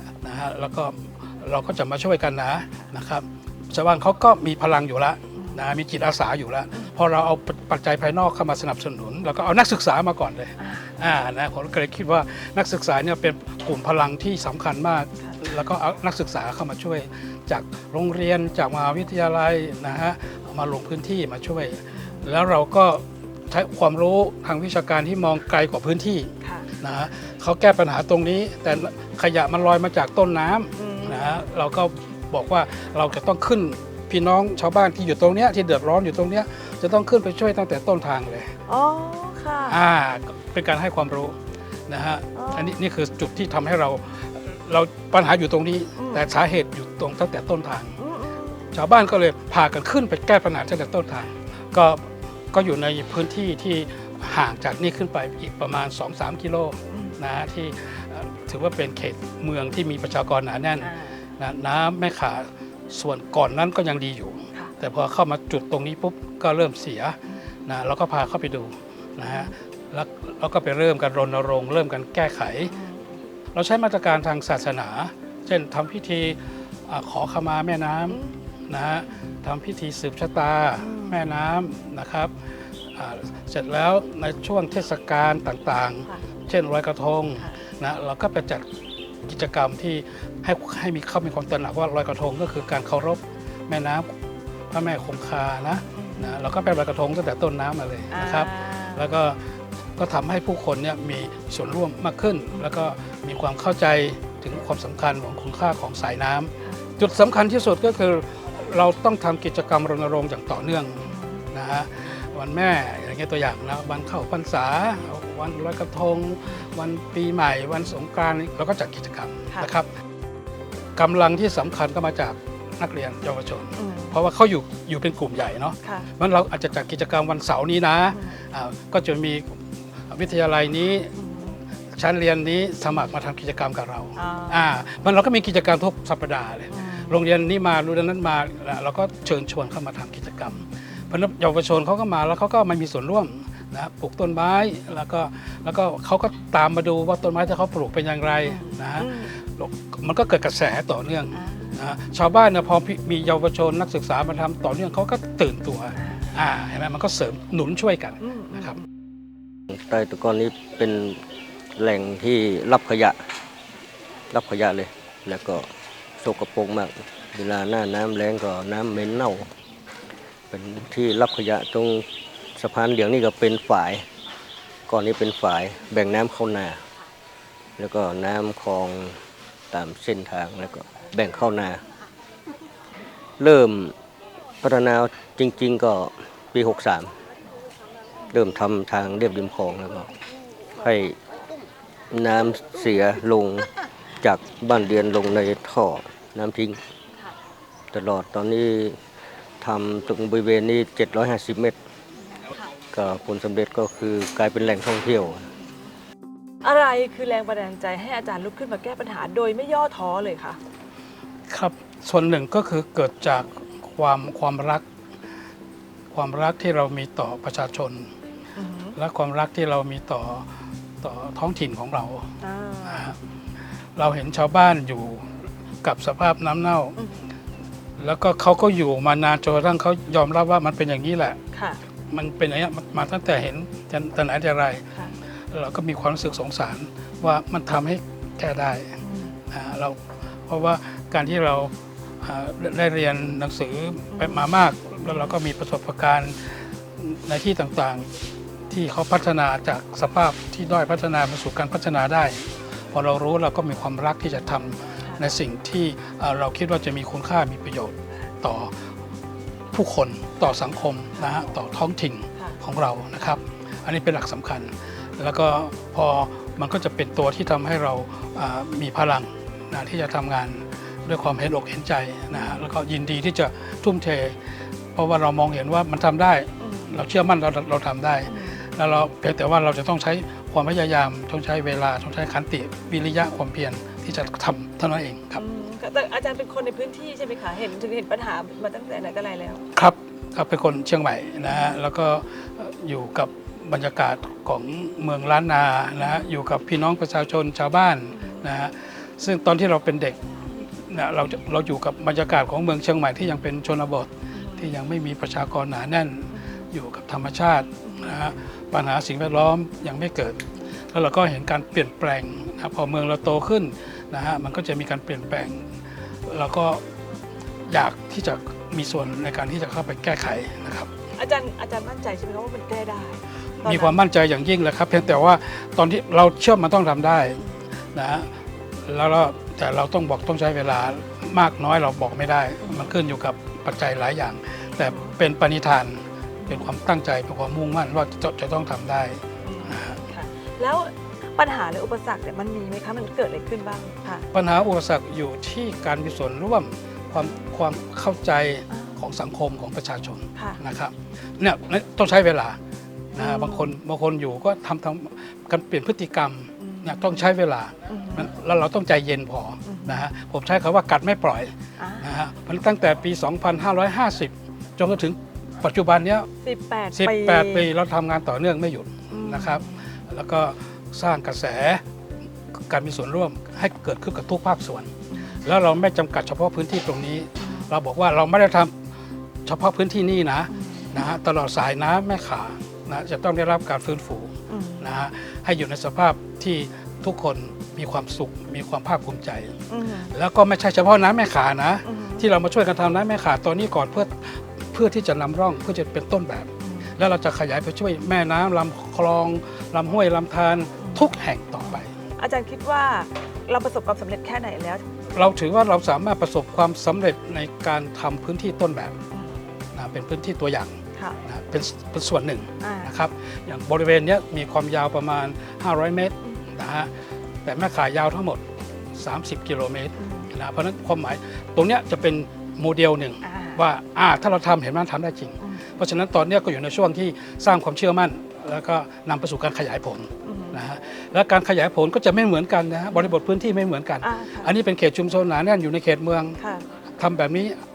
นะฮะแล้วก็เราก็จะมาช่วยกันนะนะครับชาวบ้านเขาก็มีพลังอยู่แล้วนะมีจิตอาสาอยู่แล้วพ อเราเอาปัจจัยภายนอกเข้ามาสนับสนุน แล้วก็เอานักศึกษามาก่อนเลยอ่านะผมก็เลยคิดว่านักศึกษาเนี่ยเป็นกลุ่มพลังที่สำคัญมาก แล้วก็เอานักศึกษาเข้ามาช่วยจากโรงเรียนจากมหาวิทยาลัยนะฮะมาลงพื้นที่มาช่วย แล้วเราก็ใช้ความรู้ทางวิชาการที่มองไกลกว่าพื้นที่ค่ะนะฮะเขาแก้ปัญหาตรงนี้ แต่ขยะมันลอยมาจากต้นน้อืมำนะฮะเราก็บอกว่าเราจะต้องขึ้นพี่น้องชาวบ้านที่อยู่ตรงเนี้ยที่เดือดร้อนอยู่ตรงเนี้ย จะต้องขึ้นไปช่วยตั้งแต่ต้นทางเลยอ๋อค่ะ อ่าเป็นการให้ความรู้นะฮะอ๋ออัอันนี้นี่คือจุดที่ทำให้เราเราปัญหาอยู่ตรงนี้ อืม แต่สาเหตุอยู่ตรงตั้งแต่ต้นทาง อืมอืมชาวบ้านก็เลยพากันขึ้นไปแก้ปัญหาตั้งแต่ต้นทาง ก็ก็อยู่ในพื้นที่ที่ห่างจากนี่ขึ้นไปอีกประมาณ 2-3 กิโลอืมนะฮะที่เอ่อถือว่าเป็นเขตเมืองที่มีประชากรหนาแน่น อ่า นะน้ำแม่ขาส่วนก่อนนั้นก็ยังดีอยู่ ค่ะ แต่พอเข้ามาจุดตรงนี้ปุ๊บ ก็เริ่มเสียนะเราก็พาเข้าไปดูนะฮะแล้วเราก็ไปเริ่มกันรณรงค์เริ่มกันแก้ไข เราใช้มาตรการทางศาสนา เช่นทำพิธีอ่าขอขมาแม่น้ำนะฮะทำพิธีสืบชะตาแม่น้ำนะครับอ่าเสร็จแล้วในช่วงเทศกาลต่างค่ะๆเช่นลอยกระทงค่ะนะเราก็ไปจัดกิจกรรมที่ให้ให้มีเข้ามีความตระหนักว่าลอยกระทงก็คือการเคารพแม่น้ำพระแม่คงคานะ นะเราก็ไปลอยกระทงตั้งแต่ต้นน้ำมาเลยนะครับอ่าแล้วก็ก็ทำให้ผู้คนเนี่ยมีส่วนร่วมมากขึ้น แล้วก็มีความเข้าใจถึงความสำคัญของคุณค่าของสายน้ำจุดสำคัญที่สุดก็คือเราต้องทำกิจกรรมรณรงค์อย่างต่อเนื่องนะฮะวันแม่อย่างเงี้ยตัวอย่างนะวันเข้าพรรษา วันลอยกระทง วันปีใหม่ วันสงกรานต์เราก็จัดกิจกรรมค่ะนะครับกำลังที่สำคัญก็มาจาก นักเรียนเยาวชน อืม เพราะว่าเขาอยู่อยู่เป็นกลุ่มใหญ่เนาะค่ะ มันเราอาจจะจัดกิจกรรมวันเสาร์นี้นะอืม อ่าก็จะมีวิทยาลัยนี้อืม ชั้นเรียนนี้สมัครมาทำกิจกรรมกับเราอ่า อ่ามันเราก็มีกิจกรรมทุกสัปดาห์เลยอืมโรงเรียนนี้มาโรงเรียนนั้นมาเราก็เชิญชวนเข้ามาทำกิจกรรม เพราะฉะนั้นเยาวชนเขาก็มาแล้วเขาก็มามีส่วนร่วมนะปลูกต้นไม้แล้วก็แล้วก็เขาก็ตามมาดูว่าต้นไม้ที่เขาปลูกเป็นอย่างไรนะฮะอืมมันก็เกิดกระแสต่อเนื่อง อ่า นะฮะชาวบ้านเนี่ยพอมีเยาวชนนักศึกษามาทำต่อเนื่องเขาก็ตื่นตัวอ่าเห็นไหมมันก็เสริมหนุนช่วยกันอืมนะครับใต้ตะกอนนี้เป็นแหล่งที่รับขยะ รับขยะเลย แล้วก็สกปรกมาก เวลาหน้าน้ำแรงก็น้ำเหม็นเน่า เป็นที่รับขยะตรงสะพานเหลืองนี่ก็เป็นฝาย ก่อนนี้เป็นฝายแบ่งน้ำเข้านา แล้วก็น้ำคลองตามเส้นทางแล้วก็ แบ่งเข้านา เริ่มพัฒนาจริง ๆ ก็ปี 63 เริ่มทำทางเรียบริมคลองแล้วก็ให้น้ำเสียลงจากบ้านเรือนลงในท่อน้ำทิ้ง ตลอดตอนนี้ทำตรงบริเวณนี้ 750 เมตร ก็ผลสำเร็จก็คือกลายเป็นแหล่งท่องเที่ยว อะไรคือแรงบันดาลใจให้อาจารย์ลุกขึ้นมาแก้ปัญหาโดยไม่ย่อท้อเลยคะ ครับ ส่วนหนึ่งก็คือเกิดจากความความรัก ความรักที่เรามีต่อประชาชน อือหือและความรักที่เรามีต่อต่อท้องถิ่นของเรา อ่านะฮะเราเห็นชาวบ้านอยู่กับสภาพน้ำเน่าอืมแล้วก็เขาก็อยู่มานานจนกระทั่งเขายอมรับว่ามันเป็นอย่างนี้แหละ ค่ะ มันเป็นอย่างนี้ยมามาตั้งแต่เห็นแต่แต่ไหนแต่ไร ค่ะเราก็มีความรู้สึกสงสารว่ามันทำให้แก้ได้อืมนะฮะเราเพราะว่า การที่เราได้เรียนหนังสือไปมามาก แล้วเราก็มีประสบการณ์ในที่ต่างๆที่เขาพัฒนาจากสภาพที่ด้อยพัฒนามาสู่การพัฒนาได้ พอเรารู้เราก็มีความรักที่จะทำในสิ่งที่เราคิดว่าจะมีคุณค่ามีประโยชน์ต่อผู้คนต่อสังคมนะฮะต่อท้องถิ่นของเรานะครับ อันนี้เป็นหลักสำคัญ แล้วก็พอมันก็จะเป็นตัวที่ทำให้เรามีพลังนะที่จะทำงาน ด้วยความเห็นอกเห็นใจนะฮะแล้วก็ยินดีที่จะทุ่มเท เพราะว่าเรามองเห็นว่ามันทำได้อืมเราเชื่อมั่นเราเราทำได้อืมแล้วเราเพียงแต่ว่าเราจะต้องใช้ความพยายามต้องใช้เวลาต้องใช้ขันติวิริยะความเพียรที่จะทำเท่านั้นเองครับอืมแต่อาจารย์เป็นคนในพื้นที่ใช่ไหมคะเห็นถึงเห็นปัญหามาตั้งแต่ไหนแต่ไรแล้ว ครับครับเป็นคนเชียงใหม่นะฮะแล้วก็อยู่กับบรรยากาศของเมืองล้านนานะฮะอยู่กับพี่น้องประชาชนชาวบ้านนะฮะซึ่งตอนที่เราเป็นเด็ก นะเราจะเราอยู่กับบรรยากาศของเมืองเชียงใหม่ที่ยังเป็นชนบทที่ยังไม่มีประชากรหนาแน่น อยู่กับธรรมชาตินะฮะปัญหาสิ่งแวดล้อมยังไม่เกิด แล้วเราก็เห็นการเปลี่ยนแปลงนะพอเมืองเราโตขึ้นนะฮะมันก็จะมีการเปลี่ยนแปลงเราก็อยากที่จะมีส่วนในการที่จะเข้าไปแก้ไขนะครับ อาจารย์อาจารย์มั่นใจใช่ไหมคะว่ามันแก้ได้ตอนนั้นมีความมั่นใจอย่างยิ่งเลยครับ เพียงแต่ว่าตอนที่เราเชื่อมันต้องทำได้นะฮะแล้วเราแต่เราต้องบอกต้องใช้เวลามากน้อยเราบอกไม่ได้ มันขึ้นอยู่กับปัจจัยหลายอย่าง แต่เป็นปณิธานเป็นความตั้งใจเป็นความมุ่งมั่นว่าจะจะต้องทำได้นะฮะค่ะแล้วปัญหาหรืออุปสรรคเนี่ยมันมีไหมคะมันเกิดอะไรขึ้นบ้างค่ะ ปัญหาอุปสรรคอยู่ที่การมีส่วนร่วมความความเข้าใจอ่าของสังคมของประชาชนค่ะนะครับเนี่ยต้องใช้เวลานะฮะอืมบางคนบางคนอยู่ก็ทำทำการเปลี่ยนพฤติกรรมอืมเนี่ยต้องใช้เวลาอืมมันแล้วเราต้องใจเย็นพออืมนะฮะผมใช้คำว่ากัดไม่ปล่อยอ่านะฮะมันตั้งแต่ปี 2550 จนถึงปัจจุบันเนี้ยสิบแปดปี18 ปีเราทำงานต่อเนื่องไม่หยุดอืมนะครับ แล้วก็สร้างกระแสการมีส่วนร่วมให้เกิดขึ้นกับทุกภาคส่วน แล้วเราไม่จำกัดเฉพาะพื้นที่ตรงนี้ เราบอกว่าเราไม่ได้ทำเฉพาะพื้นที่นี่นะนะฮะตลอดสายน้ำแม่ขานะจะต้องได้รับการฟื้นฟูอืม นะฮะให้อยู่ในสภาพที่ทุกคนมีความสุข มีความภาคภูมิใจ อืม แล้วก็ไม่ใช่เฉพาะน้ำแม่ขานะ อืม ที่เรามาช่วยกันทำน้ำแม่ขาตัวนี้ก่อนเพื่อเพื่อที่จะนำร่องเพื่อจะเป็นต้นแบบ แล้วเราจะขยายไปช่วยแม่น้ำลำคลองลำห้วยลำธารทุกแห่งต่อไป อาจารย์คิดว่าเราประสบความสำเร็จแค่ไหนแล้ว เราถือว่าเราสามารถประสบความสำเร็จในการทำพื้นที่ต้นแบบนะเป็นพื้นที่ตัวอย่าง ค่ะนะเป็นเป็นส่วนหนึ่งอ่านะครับอย่างบริเวณเนี้ยมีความยาวประมาณ 500 เมตรนะฮะแต่แม่ขายาวทั้งหมด 30 กิโลเมตรอืมนะเพราะฉะนั้นความหมายตรงเนี้ยจะเป็นโมเดลหนึ่งอ่าว่าอ่าถ้าเราทำเห็นว่าทำได้จริงอืมเพราะฉะนั้นตอนเนี้ยก็อยู่ในช่วงที่สร้างความเชื่อมั่น แล้วก็นำไปสู่การขยายผลอืมนะฮะและการขยายผลก็จะไม่เหมือนกันนะฮะบริบทพื้นที่ไม่เหมือนกันอ่าค่ะอันนี้เป็นเขตชุมชนหนาแน่นอยู่ในเขตเมืองค่ะทำแบบนี้